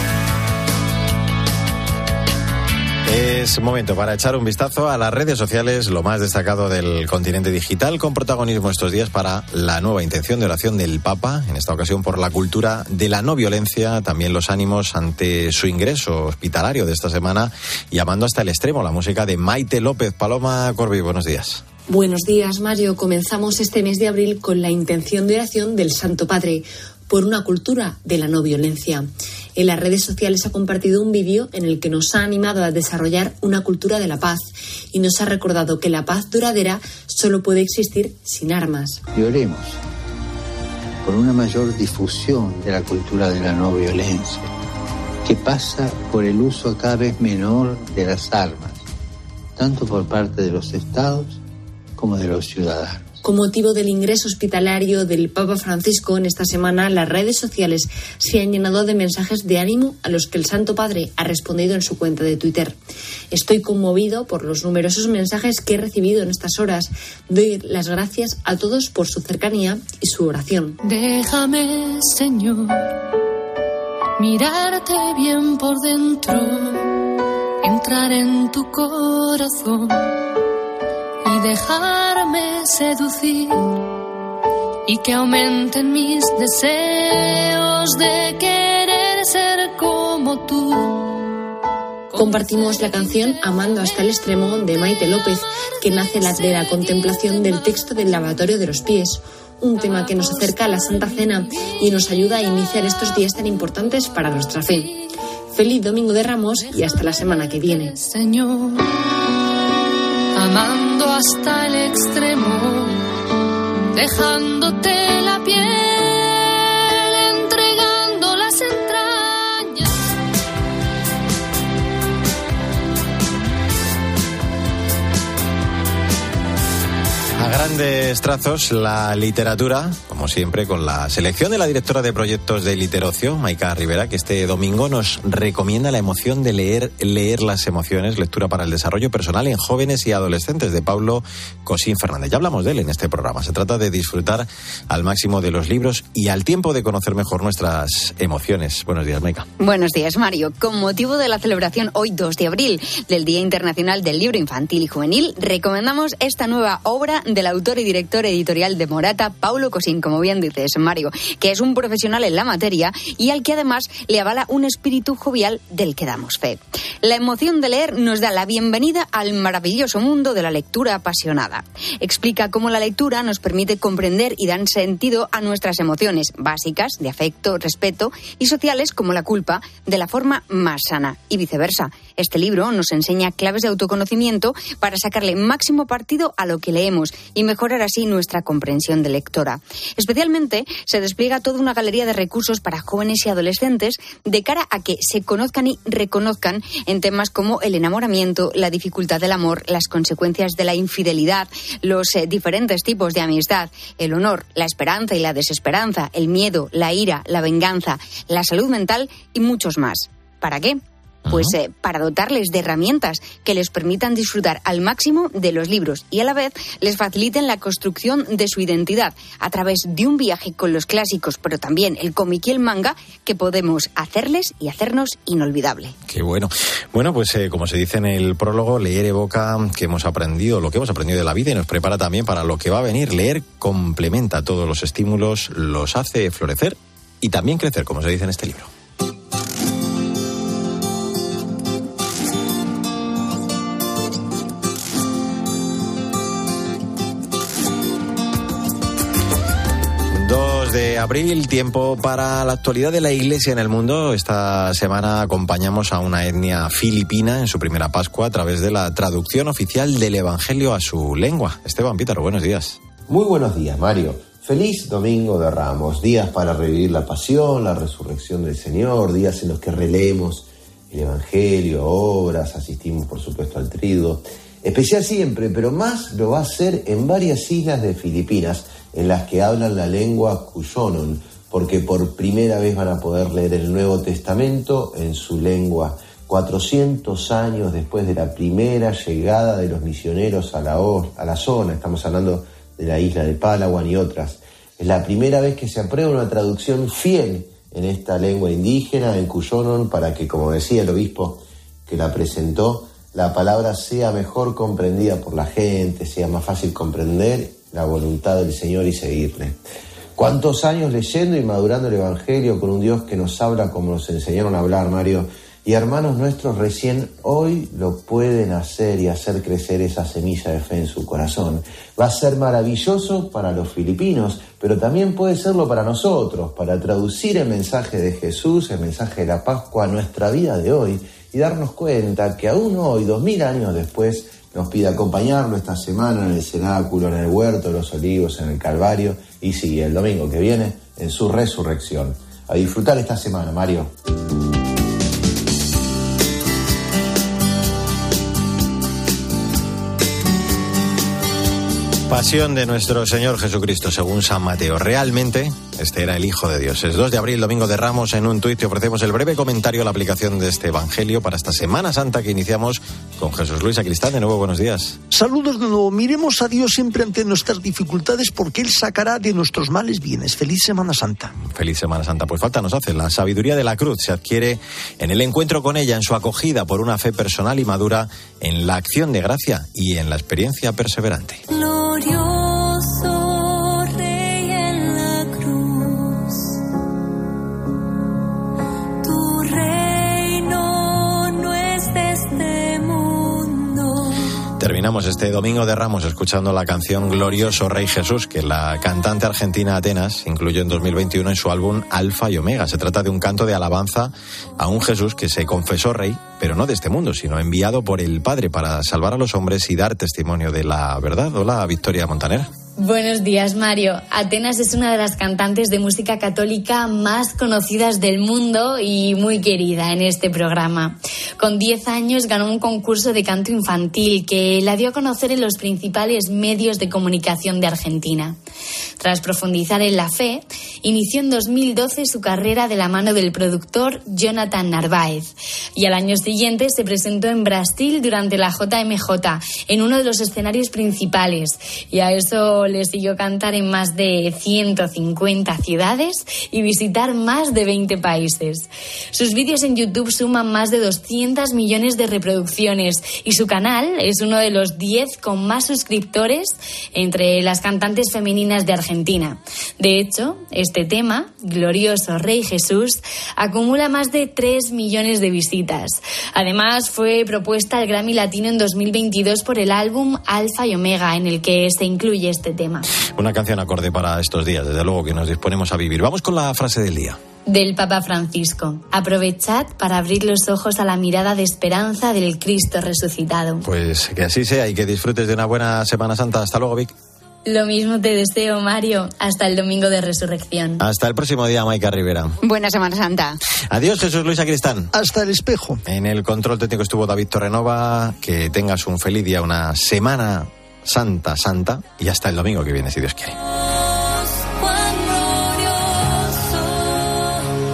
Es momento para echar un vistazo a las redes sociales, lo más destacado del continente digital, con protagonismo estos días para la nueva intención de oración del Papa, en esta ocasión por la cultura de la no violencia, también los ánimos ante su ingreso hospitalario de esta semana, llamando hasta el extremo la música de Maite López. Paloma Corbi, buenos días. Buenos días, Mario. Comenzamos este mes de abril con la intención de oración del Santo Padre por una cultura de la no violencia. En las redes sociales ha compartido un vídeo en el que nos ha animado a desarrollar una cultura de la paz y nos ha recordado que la paz duradera solo puede existir sin armas. Y oremos por una mayor difusión de la cultura de la no violencia, que pasa por el uso cada vez menor de las armas, tanto por parte de los estados como de los ciudadanos. Con motivo del ingreso hospitalario del Papa Francisco en esta semana, las redes sociales se han llenado de mensajes de ánimo a los que el Santo Padre ha respondido en su cuenta de Twitter. Estoy conmovido por los numerosos mensajes que he recibido en estas horas. Doy las gracias a todos por su cercanía y su oración. Déjame, Señor, mirarte bien por dentro, entrar en tu corazón dejarme seducir y que aumenten mis deseos de querer ser como tú. Compartimos la canción Amando hasta el extremo de Maite López, que nace de la contemplación del texto del lavatorio de los pies, un tema que nos acerca a la Santa Cena y nos ayuda a iniciar estos días tan importantes para nuestra fe. Feliz Domingo de Ramos y hasta la semana que viene. Señor hasta el extremo, dejándote la piel, entregando las entrañas. A grandes trazos, la literatura, como siempre, con la selección de la directora de proyectos de Literocio, Maika Rivera, que este domingo nos recomienda la emoción de leer, leer las emociones, lectura para el desarrollo personal en jóvenes y adolescentes, de Pablo Cosín Fernández. Ya hablamos de él en este programa. Se trata de disfrutar al máximo de los libros y al tiempo de conocer mejor nuestras emociones. Buenos días, Maika. Buenos días, Mario. Con motivo de la celebración hoy 2 de abril del Día Internacional del Libro Infantil y Juvenil, recomendamos esta nueva obra del autor y director editorial de Morata, Paulo Cosín, como bien dices, Mario, que es un profesional en la materia y al que además le avala un espíritu jovial del que damos fe. La emoción de leer nos da la bienvenida al maravilloso mundo de la lectura apasionada. Explica cómo la lectura nos permite comprender y dar sentido a nuestras emociones básicas de afecto, respeto y sociales como la culpa de la forma más sana y viceversa. Este libro nos enseña claves de autoconocimiento para sacarle máximo partido a lo que leemos y mejorar así nuestra comprensión de lectora. Especialmente se despliega toda una galería de recursos para jóvenes y adolescentes de cara a que se conozcan y reconozcan en temas como el enamoramiento, la dificultad del amor, las consecuencias de la infidelidad, los eh, diferentes tipos de amistad, el honor, la esperanza y la desesperanza, el miedo, la ira, la venganza, la salud mental y muchos más. ¿Para qué? Pues eh, para dotarles de herramientas que les permitan disfrutar al máximo de los libros y a la vez les faciliten la construcción de su identidad a través de un viaje con los clásicos, pero también el cómic y el manga que podemos hacerles y hacernos inolvidable. Qué bueno. Bueno, pues eh, como se dice en el prólogo, leer evoca que hemos aprendido, lo que hemos aprendido de la vida y nos prepara también para lo que va a venir. Leer complementa todos los estímulos, los hace florecer y también crecer, como se dice en este libro. De abril, tiempo para la actualidad de la Iglesia en el mundo. Esta semana acompañamos a una etnia filipina en su primera Pascua a través de la traducción oficial del Evangelio a su lengua. Esteban Pítaro, buenos días. Muy buenos días, Mario. Feliz Domingo de Ramos, días para revivir la pasión, la resurrección del Señor, días en los que releemos el Evangelio, obras, asistimos por supuesto al trigo. Especial siempre, pero más lo va a hacer en varias islas de Filipinas en las que hablan la lengua Cuyonon, porque por primera vez van a poder leer el Nuevo Testamento en su lengua, 400 años después de la primera llegada de los misioneros a la, a la zona, estamos hablando de la isla de Palawan y otras. Es la primera vez que se aprueba una traducción fiel en esta lengua indígena, en Cuyonon, para que, como decía el obispo que la presentó, la palabra sea mejor comprendida por la gente, sea más fácil comprender la voluntad del Señor y seguirle. ¿Cuántos años leyendo y madurando el Evangelio con un Dios que nos habla como nos enseñaron a hablar, Mario? Y hermanos nuestros recién hoy lo pueden hacer y hacer crecer esa semilla de fe en su corazón. Va a ser maravilloso para los filipinos, pero también puede serlo para nosotros, para traducir el mensaje de Jesús, el mensaje de la Pascua a nuestra vida de hoy y darnos cuenta que aún hoy, dos mil años después, nos pide acompañarlo esta semana en el cenáculo, en el huerto de los olivos, en el Calvario y sí, el domingo que viene en su resurrección. A disfrutar esta semana, Mario. Pasión de nuestro Señor Jesucristo según San Mateo. Realmente este era el Hijo de Dios. Es 2 de abril, domingo de Ramos. En un tuit te ofrecemos el breve comentario a la aplicación de este Evangelio para esta Semana Santa que iniciamos con Jesús Luis Acristán. De nuevo, buenos días. Saludos de nuevo. Miremos a Dios siempre ante nuestras dificultades porque Él sacará de nuestros males bienes. Feliz Semana Santa. Feliz Semana Santa. Pues falta nos hace. La sabiduría de la cruz se adquiere en el encuentro con ella, en su acogida por una fe personal y madura, en la acción de gracia y en la experiencia perseverante. Terminamos este domingo de Ramos escuchando la canción Glorioso Rey Jesús, que la cantante argentina Atenas incluyó en 2021 en su álbum Alfa y Omega. Se trata de un canto de alabanza a un Jesús que se confesó rey, pero no de este mundo, sino enviado por el Padre para salvar a los hombres y dar testimonio de la verdad. Hola, Victoria Montaner. Buenos días, Mario. Atenas es una de las cantantes de música católica más conocidas del mundo y muy querida en este programa. Con 10 años ganó un concurso de canto infantil que la dio a conocer en los principales medios de comunicación de Argentina. Tras profundizar en la fe, inició en 2012 su carrera de la mano del productor Jonathan Narváez y al año siguiente se presentó en Brasil durante la JMJ en uno de los escenarios principales y a eso le siguió cantar en más de 150 ciudades y visitar más de 20 países. Sus vídeos en YouTube suman más de 200 millones de reproducciones y su canal es uno de los 10 con más suscriptores entre las cantantes femeninas de Argentina. De hecho, este tema, Glorioso Rey Jesús, acumula más de 3 millones de visitas. Además, fue propuesta al Grammy Latino en 2022 por el álbum Alfa y Omega, en el que se incluye este tema. Una canción acorde para estos días, desde luego que nos disponemos a vivir. Vamos con la frase del día. Del Papa Francisco. Aprovechad para abrir los ojos a la mirada de esperanza del Cristo resucitado. Pues que así sea y que disfrutes de una buena Semana Santa. Hasta luego, Vic. Lo mismo te deseo, Mario. Hasta el domingo de resurrección. Hasta el próximo día, Maika Rivera. Buena Semana Santa. Adiós, Jesús Luis Acristán. Hasta el espejo. En el control técnico estuvo David Torrenova. Que tengas un feliz día, una semana Santa, Santa, y hasta el domingo que viene, si Dios quiere.